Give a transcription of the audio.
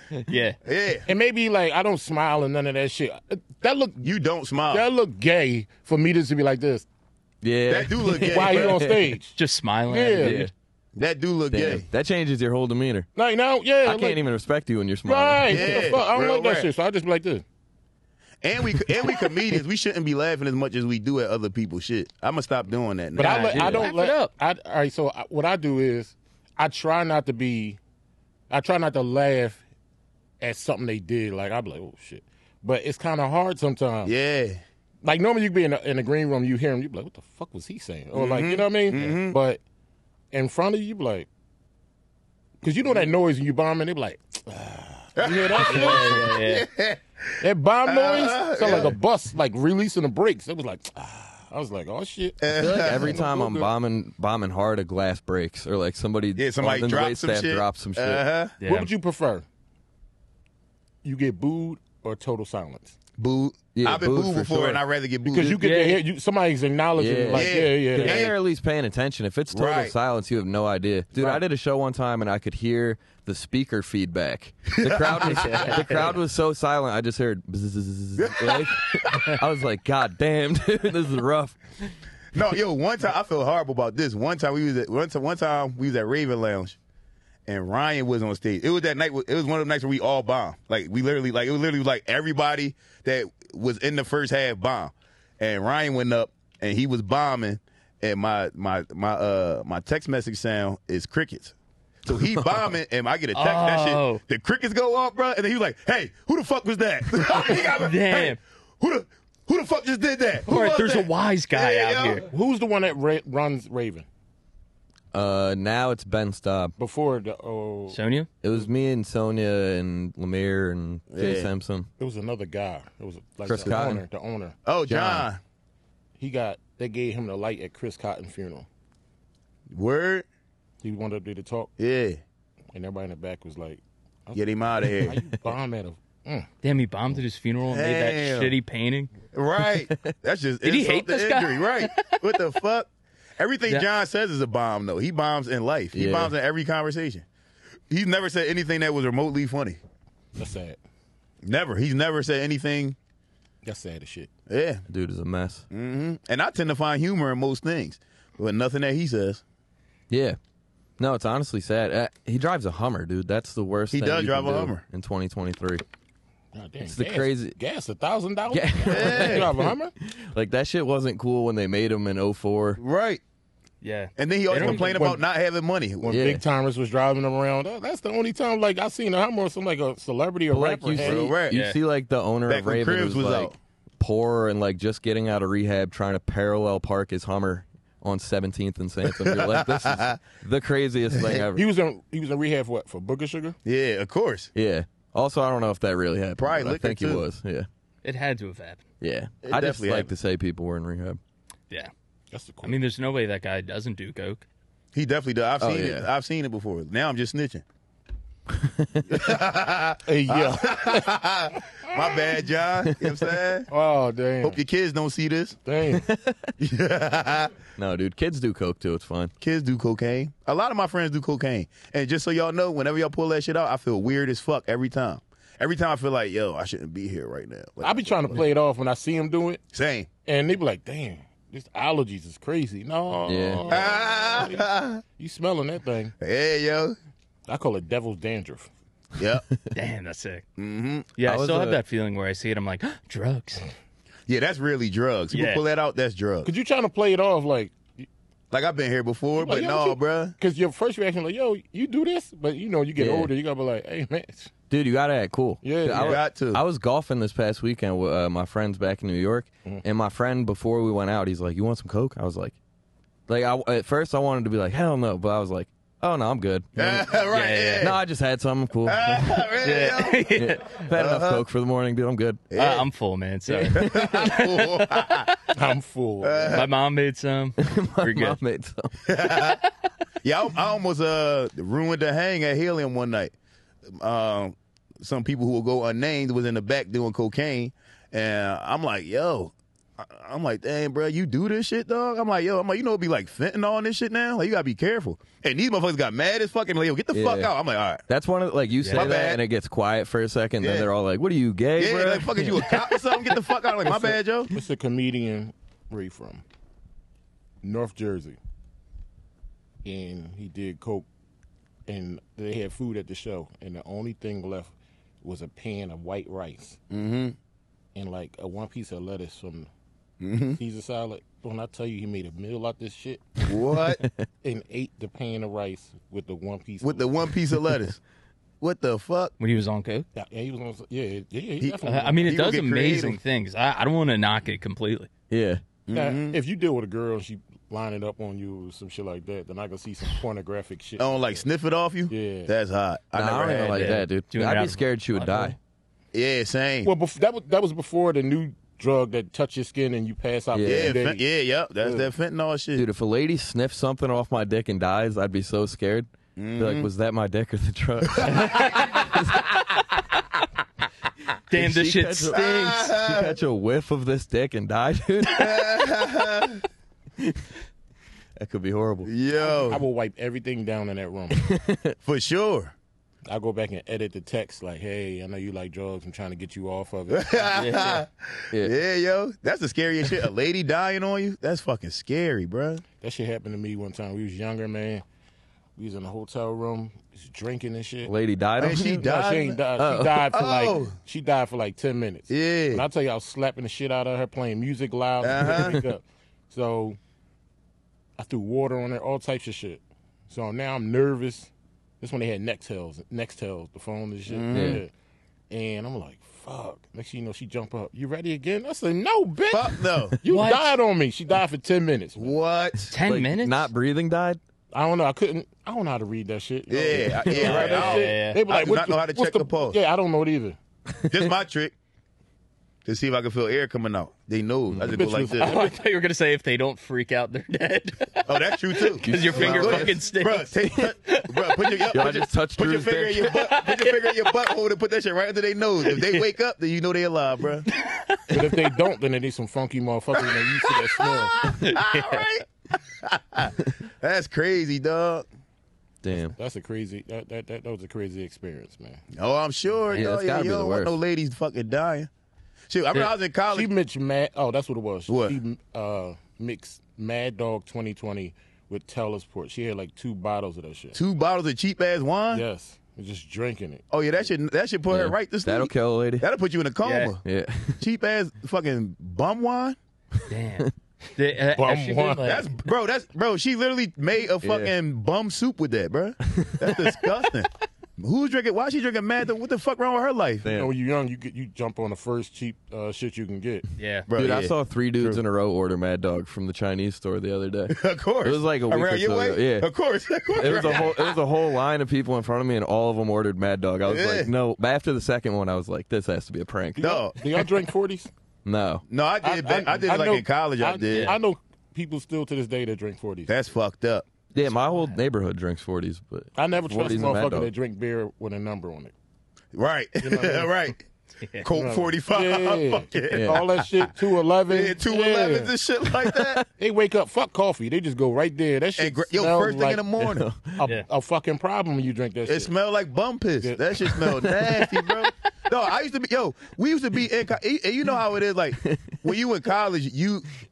yeah. yeah. And maybe like I don't smile and none of that shit. That look You don't smile. that look gay for me just to be like this. Yeah. that do look gay. Why you bro. on stage? Just smiling. at Yeah. him, yeah. dude. That do look Damn. gay. That changes your whole demeanor. Like now, yeah. I can't even respect you when you're smiling. Right. Yeah, what the fuck? I don't real like that rap. shit. So I just be like this. And we and we comedians, we shouldn't be laughing as much as we do at other people's shit. I'm gonna stop doing that. Now. But I, let, yeah. I Laugh don't it let. up. I, all right, so I, what I do is, I try not to be, I try not to laugh at something they did. Like I'm like, oh shit. But it's kind of hard sometimes. yeah, Like normally you be in a, in a green room, you hear him, you be like, what the fuck was he saying? Or like, you know what I mean? But in front of you, you be like, because you know that noise when you bombing, they be like, ah. you hear that shit? Yeah, yeah. That bomb noise Uh, sound like a bus like releasing the brakes. It was like, ah. I was like, oh shit. I feel like every Ain't no time I'm good. bombing bombing hard, a glass breaks or like somebody yeah. Somebody on the drops some Uh-huh. waitstaff shit. drops some shit. Uh huh. yeah. What would you prefer? you get booed or total silence. Boo. Yeah, I've been booed booed for before, sure. and I'd rather get booed. Because you get Yeah. to hear you, somebody's acknowledging, Yeah. like, Yeah. yeah, yeah. Yeah. yeah. And Hey. they're at least paying attention. If it's total Right. silence, you have no idea. Dude, I did a show one time and I could hear the speaker feedback. The crowd was the crowd was so silent. I just heard. bzzz, like, I was like, God damn, dude, this is rough. No, yo, one time I feel horrible about this. One time we was at one time, one time we was at Raven Lounge, and Ryan was on stage. It was that night. It was one of the nights where we all bombed. Like we literally, like it was literally like everybody that was in the first half bombed, and Ryan went up and he was bombing, and my my my uh my text message sound is crickets. So he bombing, and I get a text that Oh. shit. The crickets go off, bro, and then he was like, "Hey, who the fuck was that? He got me, Damn. who the who the fuck just did that? Who All right, was there's a that?" wise guy Yeah, out yo. here. Who's the one that ra- runs Raven Uh, now it's Ben Staub. before the? Oh, Sonia? It was me and Sonia and Lemire and Jay Yeah. Simpson. it was another guy. It was like Chris the Cotton. owner. The owner. Oh, John. John. He got. They gave him the light at Chris Cotton funeral. Word? He wanted up there to talk, Yeah. and everybody in the back was like, Get him out of "How here. you bomb at mm, him?" Damn, he bombed at his funeral and Damn. made that shitty painting. right. That's just Did he insult hate to this guy? injury. Right. What the fuck? Everything Yeah. John says is a bomb, though. He bombs in life. He Yeah. bombs in every conversation. He's never said anything that was remotely funny. That's sad. Never. He's never said anything. That's sad as shit. Yeah. Dude is a mess. And I tend to find humor in most things, but nothing that he says. Yeah. No, it's honestly sad. Uh, he drives a Hummer, dude. That's the worst. He thing does you drive can a do Hummer. in 2023. God damn, the gas, crazy- gas a thousand dollars. Yeah. You drive a Hummer? Like that shit wasn't cool when they made him in 04. Right. Yeah. And then he always don't- complained when- about not having money. When Yeah. big timers was driving them around, that- that's the only time like I seen a Hummer or some like a celebrity or like rapper. you had see, it. Right. you Yeah. see like the owner Back of when Raven Cribs was, was like out. poor and like just getting out of rehab, trying to parallel park his Hummer on 17th and Sansom. You're like, this is the craziest thing ever. He was in he was in rehab for what for Booger Sugar? Yeah, of course. yeah. Also, I don't know if that really happened. Probably but I liquor, think he too. was. Yeah. It had to have happened. Yeah. It I just definitely like happened. to say people were in rehab. Yeah. That's the cool. I mean, there's no way that guy doesn't do coke. He definitely does. I've Oh, seen it. yeah. I've seen it before. Now I'm just snitching. Hey, yeah. My bad, John. You know what I'm saying? oh damn. Hope your kids don't see this. Damn. No, dude. Kids do coke too. It's fun. Kids do cocaine. A lot of my friends do cocaine. And just so y'all know, whenever y'all pull that shit out, I feel weird as fuck every time. Every time I feel like, yo, I shouldn't be here right now. Like, I be trying to play it off when I see him do it, same. and they be like, "Damn, this allergies is crazy." No, Yeah. Ah, you smelling that thing? yeah, yo. I call it devil's dandruff. Yep. Damn, that's sick. Mm-hmm. Yeah, I, I was, still have uh, that feeling where I see it, I'm like, drugs. Yeah, that's really drugs. People Yeah. pull that out, that's drugs. Cause you trying to play it off like, Like I've been here before, but yo, no, what you- bruh. cause your first reaction like, "Yo, you do this," but you know you get Yeah. older, you gotta be like, "Hey man, Dude, you gotta act cool. Yeah, Dude, you I was- got to. I was golfing this past weekend with uh, my friends back in New York, Mm-hmm. and my friend before we went out, he's like, "You want some coke?" I was like, "Like I, at first I wanted to be like, hell no," but I was like, "Oh no, I'm good. right, yeah. Yeah, yeah, No, I just had some. I'm cool. I've Ah, really, yo? Yeah. had Uh-huh. enough coke for the morning, dude. I'm good." Uh, I'm full, man. Sorry. I'm full." My mom made some. We're Uh, Mom good. made some. Yeah, I, I almost uh ruined the hang at Helium one night. Um, some people who will go unnamed was in the back doing cocaine, and I'm like, yo, I- I'm like, dang, bro, you do this shit, dog. I'm like, yo, I'm like, you know, it'd be like fentanyl and this shit now. Like, you gotta be careful. And these motherfuckers got mad as fucking. Like, yo, get the Yeah. fuck out. I'm like, all right. That's one of the- like you say My that, bad. and it gets quiet for a second. Yeah. Then they're all like, "What are you gay, Yeah, bro?" like, fucking you a cop or something? Get the fuck out. I'm like, my bad, yo. It's a comedian. Where he from? North Jersey. And he did coke, and they had food at the show, and the only thing left was a pan of white rice mm-hmm. and like a one piece of lettuce from Caesar salad. When I tell you, he made a meal out this shit What? and ate the pan of rice with the one piece. With the one piece of lettuce. What the fuck? When he was on coke? yeah, he was on. Yeah, yeah, he He- definitely. Uh, Mm-hmm. I mean, it He gonna does get amazing creative. things. I, I don't want to knock it completely. yeah. Now, if you deal with a girl and she lining up on you or some shit like that, then I can see some pornographic shit. Oh, like sniff it off you? Yeah. That's hot. I Nah, I, never don't had know like that. that, dude. Doing it I'd out be of- scared she would die. Yeah, same. Well, bef- that was that was before the new drug that touched your skin and you pass out. Yeah, Yeah, yeah, fent- yeah, yep. That's that fentanyl shit. Dude, if a lady sniffs something off my dick and dies, I'd be so Mm-hmm. scared. Be like, was that my dick or the drug? Damn, Did this she shit catch a- Ah! stinks. Did Uh, you catch a whiff of this dick and die, dude? that could be horrible. I Yo, will wipe everything down in that room. for sure. I go back and edit the text like, "Hey, I know you like drugs. I'm trying to get you off of it." yeah. Yeah. yo, that's the scariest shit. A lady dying on you? That's fucking scary, bruh. that shit happened to me one time. We was younger, man. We was in a hotel room, was drinking and shit. Lady died. And on she you? No, she ain't died. died. She died for like Oh. she died for like ten minutes. And Yeah. I tell you, I was slapping the shit out of her, playing music loud. and Uh-huh. drink up. So I threw water on her, all types of shit. So now I'm nervous. This when they had Nextels, Nextels, the phone and shit. Mm-hmm. Mhm. Yeah. And I'm like, fuck. Next thing you know, she jump up. You ready again? I said, no, bitch. Fuck no. You What? died on me. She died for ten minutes. What? Ten Like, minutes? Not breathing died. I don't know. I couldn't. I don't know how to read that shit. You know? Yeah, I- You know yeah, right. that I Yeah, shit? yeah, yeah. They be I like, do what not know how to what's check the pulse. Yeah, I don't know it either. This my trick. To see if I can feel air coming out. They know. I just go Bitch like was- this. Oh, I thought you were gonna say if they don't freak out, they're dead. Oh, that's true too. 'Cause your finger Bro, fucking stinks. Bro, take, bro, put your, Yo, I put your, just touched put your Drew's finger in dick. your butt. Put your finger in your butthole and put that shit right under their nose. If they wake up, then you know they alive, bro. But if they don't, then they need some funky motherfuckers that used to that smell. All right. That's crazy, dog. Damn. That's a crazy. That that that, that was a crazy experience, man. Oh, I'm sure. Yeah, yo, that's yo, gotta be you the don't want no worst. ladies fucking dying. Shoot, I remember I was in college. She mixed mad. Oh, that's what it was. What? She uh, mixed Mad Dog 2020 with Tellersport. She had like two bottles of that shit. two bottles of cheap ass wine. Yes, and just drinking it. Oh yeah, that should that should put her Yeah. right this That'll week. kill a lady. That'll put you in a coma. Yeah. Cheap ass fucking bum wine. Damn. They- uh, Bum has she been, one. like- That's bro. That's bro. She literally made a fucking bum soup with that, bro. That's disgusting. Who's drinking? Why is she drinking mad? What the fuck wrong with her life, You know, Damn. when you're young, you get you jump on the first cheap uh, shit you can get. yeah. bro? Dude, I yeah. saw three dudes in a row order Mad Dog from the Chinese store the other day. Of course, It was like a week around or your so way. ago, yeah. of course. Of course. It was a whole it was a whole line of people in front of me, and all of them ordered Mad Dog. I was Yeah. like, no. But after the second one, I was like, this has to be a prank. No, Do y'all drink 40s? No. no, I did. Oh. I, I did like know- in college. I, did. I know people still to this day that drink 40s. That's fucked up. Yeah, my whole neighborhood drinks 40s, but I never trust a 40s and Mad motherfucker Dog. that drink beer with a number on it. Right. right. Colt forty five. Yeah. Fuck it. Yeah. All that shit, 211. Yeah, two elevens and shit like that. They wake up, fuck coffee. They just go right there. That shit. and gr- yo, smells first thing like in the morning, a, Yeah. a fucking problem when you drink that it shit. smelled like bum piss. That shit smelled nasty, bro. No, I used to be yo. We used to be in, co- and you know how it is. Like when you in college, you.